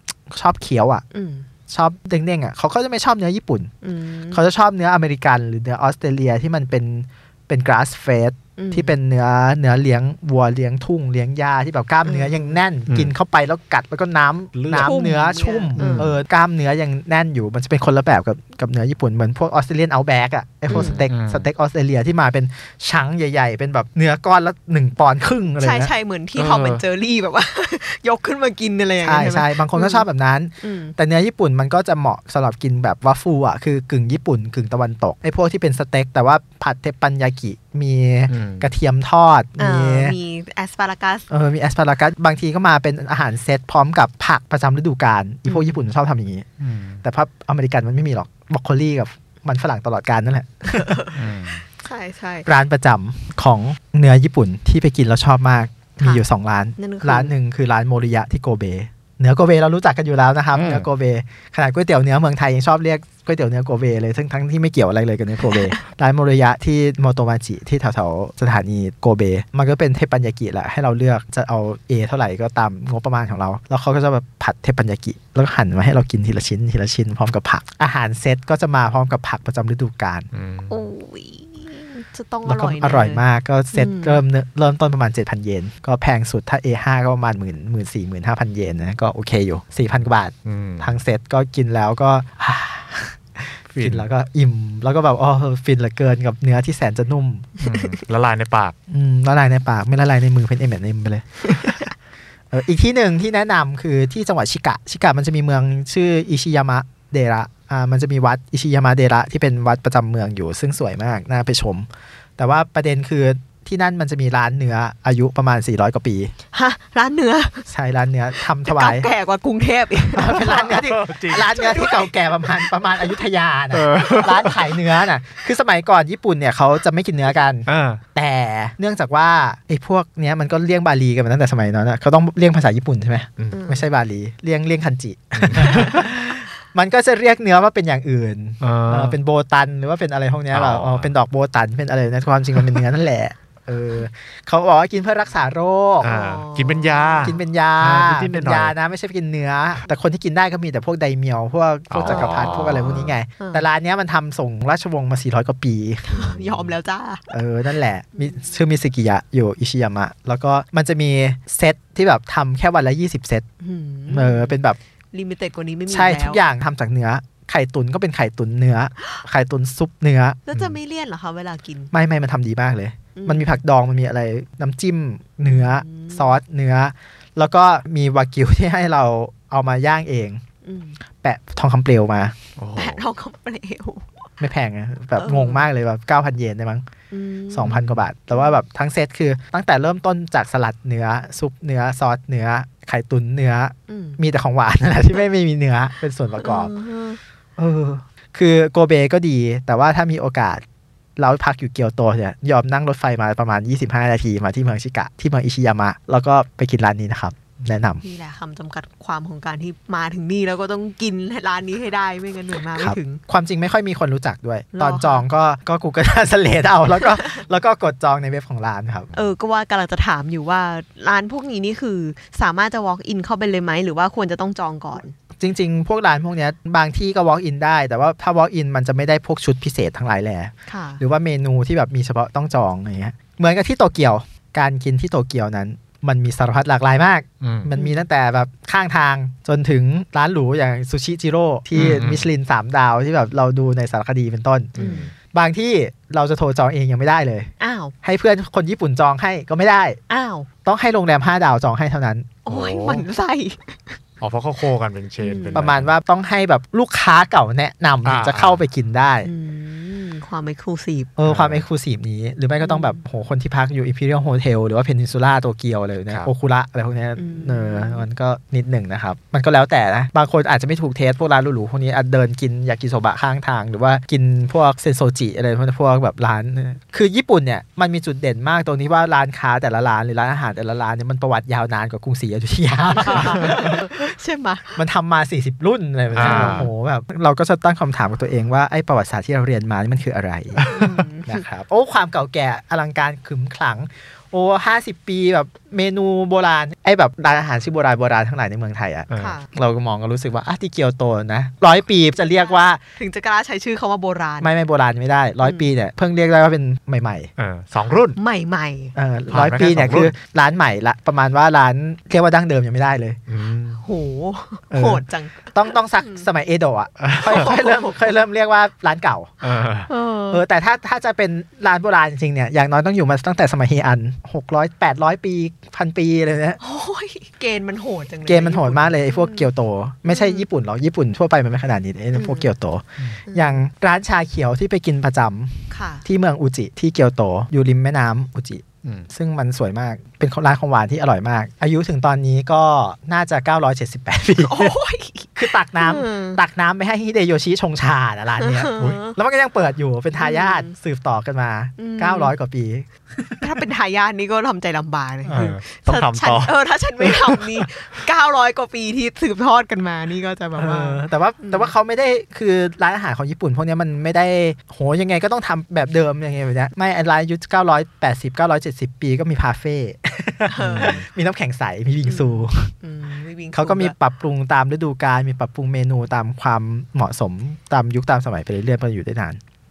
ชอบเคี้ยวอ่ะ อืม ชอบเด้งๆอ่ะเขาก็จะไม่ชอบเนื้อญี่ปุ่น อืม เขาจะชอบเนื้ออเมริกันหรือเนื้อออสเตรเลียที่มันเป็นเป็น grass fed อืม ที่เป็นเนื้อเนื้อเลี้ยงวัวเลี้ยงทุ่งเลี้ยงหญ้าที่แบบกล้ามเนื้อยังแน่น อืม กินเข้าไปแล้วกัดแล้วก็น้ำ เลือด น้ำเนื้อชุ่ม อืม เออกล้ามเนื้อยังแน่นอยู่มันจะเป็นคนละแบบกับกับเนื้อญี่ปุ่นเหมือนพวกออสเตรเลียนเอาแบกอะไอพวกสเต็กสเต็กออสเตรเลียที่มาเป็นชั้งใหญ่ ๆ เป็นแบบเนื้อก้อนละหนึ่งปอนด์ครึ่งอะไร ใช่ นะ ใช่เหมือนที่ เออ ทอมเป็นเจอรี่แบบว่า ยกขึ้นมากินอะไรอย่าง ใช่ เงี้ย ใช่บางคนก็ชอบแบบนั้น อืม แต่เนื้อญี่ปุ่นมันก็จะเหมาะสำหรับกินแบบวาฟูอ่ะคือกึ่งญี่ปุ่นกึ่งตะวันตกไอ้พวกที่เป็นสเต็ก แต่ว่าผัดเทปปันยากิมี อืม กระเทียมทอด เอ่ มี อมีแอสปารากัส เออมีแอสพารากัสบางทีก็มาเป็นอาหารเซตพร้อมกับผักประจำฤดูกาลไอีพวกญี่ปุ่นชอบทำอย่างนี้ อืม แต่พออเมริกันมันไม่มีหรอกบรอกโคลีกับมันฝรั่งตลอดกาลนั่นแหละ อืม ใช่ใช่ ร้านประจำของเนื้อญี่ปุ่นที่ไปกินแล้วชอบมากมีอยู่สองร้าน นั่นก็ ร้านหนึ่งคือร้านโมริยะที่โกเบ เนื้อโกเบเรารู้จักกันอยู่แล้วนะครับ เนื้อโกเบ ขนาดก๋วยเตี๋ยวเนื้อเมืองไทยยังชอบเรียกก๋วยเตี๋ยวเนื้อโกเบเลย ซึ่งทั้งที่ไม่เกี่ยวอะไรเลยกับเนื้อโกเบ ร้านโมริยะที่โมโตมาจิที่แถวๆสถานีโกเบ มันก็เป็นเทปปัญญากิแหละให้เราเลือกจะเอา A เท่าไหร่ก็ตามงบประมาณของเรา แล้วเขาก็จะแบบผัดเทปปัญญากิ แล้วก็หั่นมาให้เรากินทีละชิ้นทีละชิ้นพร้อมกับผัก อาหารเซตก็จะมาพร้อมกับผักประจำฤดูกาล อืม โอ้ยจะต้องอ แล้วก็ ร่อยแน่ อร่อย เล มากก็เซ็ต อืม เริ่มเนอะเริ่มต้นประมาณ 7,000 เยน ก็แพงสุดถ้า A5 ก็ประมาณหมื่นหมื่นสี่หมื่นห้าพันเยนนะ ก็โอเคอยู่ 4,000 กว่าบาท อืม ทั้งเซ็ตก็กินแล้วก็ อ่า ฟิน กินแล้วก็อิ่ม แล้วก็แบบอ๋อฟินเหลือเกินกับเนื้อที่แสนจะนุ่ม อืมละลายในปาก อืมละลายในปากไม่ละลายในมือเป็นเอ็มเอ็มไปเลย เอออีกที่หนึ่งที่แนะนำคือที่จังหวัดชิกะ ชิกะมันจะมีเมืองชื่ออิชิยามะเดระอ่ามันจะมีวัดอิชิยามะเดระที่เป็นวัดประจำเมืองอยู่ ซึ่งสวยมากน่าไปชม แต่ว่าประเด็นคือที่นั่นมันจะมีร้านเนื้ออายุประมาณ 400 กว่าปี ฮะ ร้านเนื้อ ใช่ร้านเนื้อทำถวาย เก่แก่กว่ากรุงเทพอีก เป็น ร้านเนื้อที่ จริง ร้านเนื้อที่เก่าแก่ประมาณประมาณอยุธยานะ เออ ร้านขายเนื้อน่ะ คือสมัยก่อนญี่ปุ่นเนี่ยเขาจะไม่กินเนื้อกัน อ่า แต่เนื่องจากว่าไอ้พวกเนี้ยมันก็เลี่ยงบาลีกันมาตั้งแต่สมัยนั้นนะเขาต้องเลี่ยงภาษาญี่ปุ่นใช่ไหม อืม ไม่ใช่บาลีเลี่ยงเลี่ยงคันจิ มันก็จะเรียกเนื้อว่าเป็นอย่างอื่น เออ เออเป็นโบตันหรือว่าเป็นอะไรพวกเนี้ยเหรา อ๋ออ๋อ เป็นดอกโบตันเป็นอะไรนะความจริงมันเป็นเนื้อนั่นแหละ เ เออเขาบอกว่ากินเพื่อรักษาโรค อ่ากินเป็นยา กินเป็นยา อ่านิดๆ เป็น หน่อยๆ ยานะไม่ใช่กินเนื้อ แต่คนที่กินได้ก็มีแต่พวกไดเมียวพวกพวก อ๋อ จักรพรรดิพวกอะไรพวกนี้ไง อืม แต่ร้านเนี้ยมันทำส่งราชวงศ์มา 400 กว่าปี ยอมแล้วจ้า เออ นั่นแหละมีชื่อมิสกิยะอยู่อิชิยามะ แล้วก็มันจะมีเซตที่แบบทำแค่วันละ 20 เซตเออเป็นแบบ ลิมิเต็ดกว่านี้ไม่มี ใช่ แล้ว ทุกอย่างทำจากเนื้อ ไข่ตุนก็เป็นไข่ตุนเนื้อ ไข่ตุนซุปเนื้อ แล้วจะไม่เลี่ยนเหรอคะเวลากิน ไม่ไม่มันทำดีมากเลย อืม มันมีผักดอง มันมีอะไร น้ำจิ้มเนื้ออ ม ซอสเนื้อ แล้วก็มีวากิวที่ให้เราเอามาย่างเอง อืม แปะทองคำเปลวมา โอ้โห แปะทองคำเปลว ไม่แพงนะแบบ เออ งงมากเลยแบบ 9,000 เยนได้มั้ง ม 2,000 กว่าบาท แต่ว่าแบบทั้งเซตคือตั้งแต่เริ่มต้นจากสลัดเนื้อ ซุปเนื้อ ซอสเนื้อ ไข่ตุนเนื้อ อืม มีแต่ของหวานนั่นแหละที่ไม่ไม่มีเนื้อเป็นส่วนประกอบ เ เออ คือโกเบก็ดี แต่ว่าถ้ามีโอกาส เราพักอยู่เกียวโตเนี่ย ยอมนั่งรถไฟมาประมาณ 25 นาทีมาที่เมืองชิกะ ที่เมืองอิชิยามะ แล้วก็ไปกินร้านนี้นะครับ แนะนำ นี่แหละคำจำกัดความของการที่มาถึงนี่แล้วก็ต้องกินร้านนี้ให้ได้ไม่งั้นหนูมา ค ไม่ รับ ถึง ความจริงไม่ค่อยมีคนรู้จักด้วย หรอ ตอนจองก็ก็กูก็น่าสเลดเอาแล้วก็แล้วก็กดจองในเว็บของร้านครับ เออ ก็ว่ากำลังจะถามอยู่ว่าร้านพวกนี้นี่คือ สามารถจะ walk in เข้าไปเลยไหม หรือว่าควรจะต้องจองก่อน จริง ๆ พวกร้านพวกเนี้ยบางที่ก็ walk in ได้ แต่ว่าถ้า walk in มันจะไม่ได้พวกชุดพิเศษทั้งหลายแหล่ ค่ะ หรือว่าเมนูที่แบบมีเฉพาะต้องจองอะไรเงี้ยเหมือนกับที่โตเกียว การกินที่โตเกียวนั้น มันมีสารพัดหลากหลายมาก อืม มันมีตั้งแต่แบบข้างทางจนถึงร้านหรูอย่างซูชิจิโร่ที่ อืมอืม มิชลินสามดาวที่แบบเราดูในสารคดีเป็นต้น อืม บางที่เราจะโทรจองเองยังไม่ได้เลย อ้าว ให้เพื่อนคนญี่ปุ่นจองให้ก็ไม่ได้ อ้าว ต้องให้โรงแรม 5 ดาวจองให้เท่านั้น โอ้ย โอ้ หมันไส้ อ๋อเพราะเขาโคกันเป็นเชนเป็น ประมาณว่าต้องให้แบบลูกค้าเก่าแนะนำถึง อ่า จะเข้าไปกินได้ อืม ความไม่คลูซีฟ เออความเอ็กซ์คลูซีฟนี้ หรือไม่ก็ต้องแบบโหคนที่พักอยู่ Imperial Hotel หรือว่า Peninsula โตเกียวเลยนะโอคุระอะไรพวกเนี้ย อืม เนอมันก็นิดหนึ่งนะครับ มันก็แล้วแต่นะ บางคนอาจจะไม่ถูกเทส พวกร้านหรูๆพวกนี้อาจเดินกินยากิโซบะข้างทาง หรือว่ากินพวกเซนโซจิอะไรพวกพวกแบบร้านเนี่ยคือญี่ปุ่นเนี่ยมันมีจุดเด่นมากตรงที่ว่าร้านค้าแต่ละร้านหรือร้านอาหารแต่ละร้านเนี่ยมันประวัติยาวนานกว่ากรุงศรีอยุธยา ใช่ไหม มันทำมา 40 รุ่นอะไรแบบนี้ อ่า โอ้โหแบบเราก็จะตั้งคำถามกับตัวเองว่าไอ้ประวัติศาสตร์ที่เราเรียนมานี่มันคืออะไร อืม นะครับโอ้ความเก่าแก่อลังการขึมขลัง โอ้ห้าสิบปีแบบเมนูโบราณ ไอ้แบบร้านอาหารชื่อโบราณโบราณทั้งหลายในเมืองไทยอะ เออ ค่ะ เราก็มองก็รู้สึกว่าอ่ะที่เกียวโตนะร้อยปีจะเรียกว่า ถึงจะกล้าใช้ชื่อคาว่าโบราณ ไม่ไม่โบราณไม่ได้ร้อยปีเนี่ยเพิ่งเรียกได้ว่าเป็นใหม่ เออสองรุ่น ใหม่ ๆเออ ผ่าน ร้อย มาแค่ ปีเนี่ย สองรุ่ คือน ร้านใหม่ละประมาณว่าร้านเรียกว่าดั้งเดิมยังไม่ได้เลย อืม ๆโห เออ โหดจัง ต้องต้องสักสมัยเอโดะอะ ค่อยค่อยเริ่มค่อยเริ่มเรียกว่าร้านเก่า เออ เออ เออแต่ถ้าถ้าจะเป็นร้านโบราณจริงๆเนี่ยอย่างน้อยต้องอยู่มาตั้งแต่สมัยเฮียอันหกร้อยแปดร้อยปีพันปีอะไรเนี่ย โอ้ย เกณฑ์มันโหดจังเลย เกมมันโหดมากเลยไอ้พวกเกียวโต ไม่ใช่ญี่ปุ่นหรอก ญี่ปุ่นทั่วไปมันไม่ขนาดนี้ไอ้พวกเกียวโต อืม อย่างร้านชาเขียวที่ไปกินประจำ ค่ะ ที่เมืองอุจิที่เกียวโต อยู่ริมแม่น้ำอุจิ อืม ซึ่งมันสวยมากเป็นร้านของหวานที่อร่อยมาก อายุถึงตอนนี้ก็น่าจะ 978ปี โอ้ย คือตักน้ำ อืม ตักน้ำไปให้ฮิเดโยชิชงชาน่ะร้านเนี้ย เออ แล้วมันก็ยังเปิดอยู่เป็นทายาท อืม สืบต่อกันมา อืม 900 กว่าปี ถ้าเป็นทายาทนี่ก็ทำใจลำบากเลย เอ คือ อต้อง ถ้าฉั ทำต่อ เออถ้าฉันไม่ทำนี่ 900 กว่าปีที่สืบทอดกันมานี่ก็จะแบบว่า เออแต่ว่า อืม แต่ว่าเขาไม่ได้คือร้านอาหารของญี่ปุ่น พวกเนี้ยมันไม่ได้โหยังไงก็ต้องทำแบบเดิมยังไงแบบเนี้ยไม่ไอ้ร้านยุค980 970 ปีก็มีพาเฟ่ เออ มีน้ำแข็งใส มีบิงซู อืมไม่วิ่ง เขาก็มี สู้ ปรับปรุงตามฤดูกาลมีปรับปรุงเมนูตามความเหมาะสมตามยุคตามสมัยไปเรื่อยๆมันอยู่ได้ นาน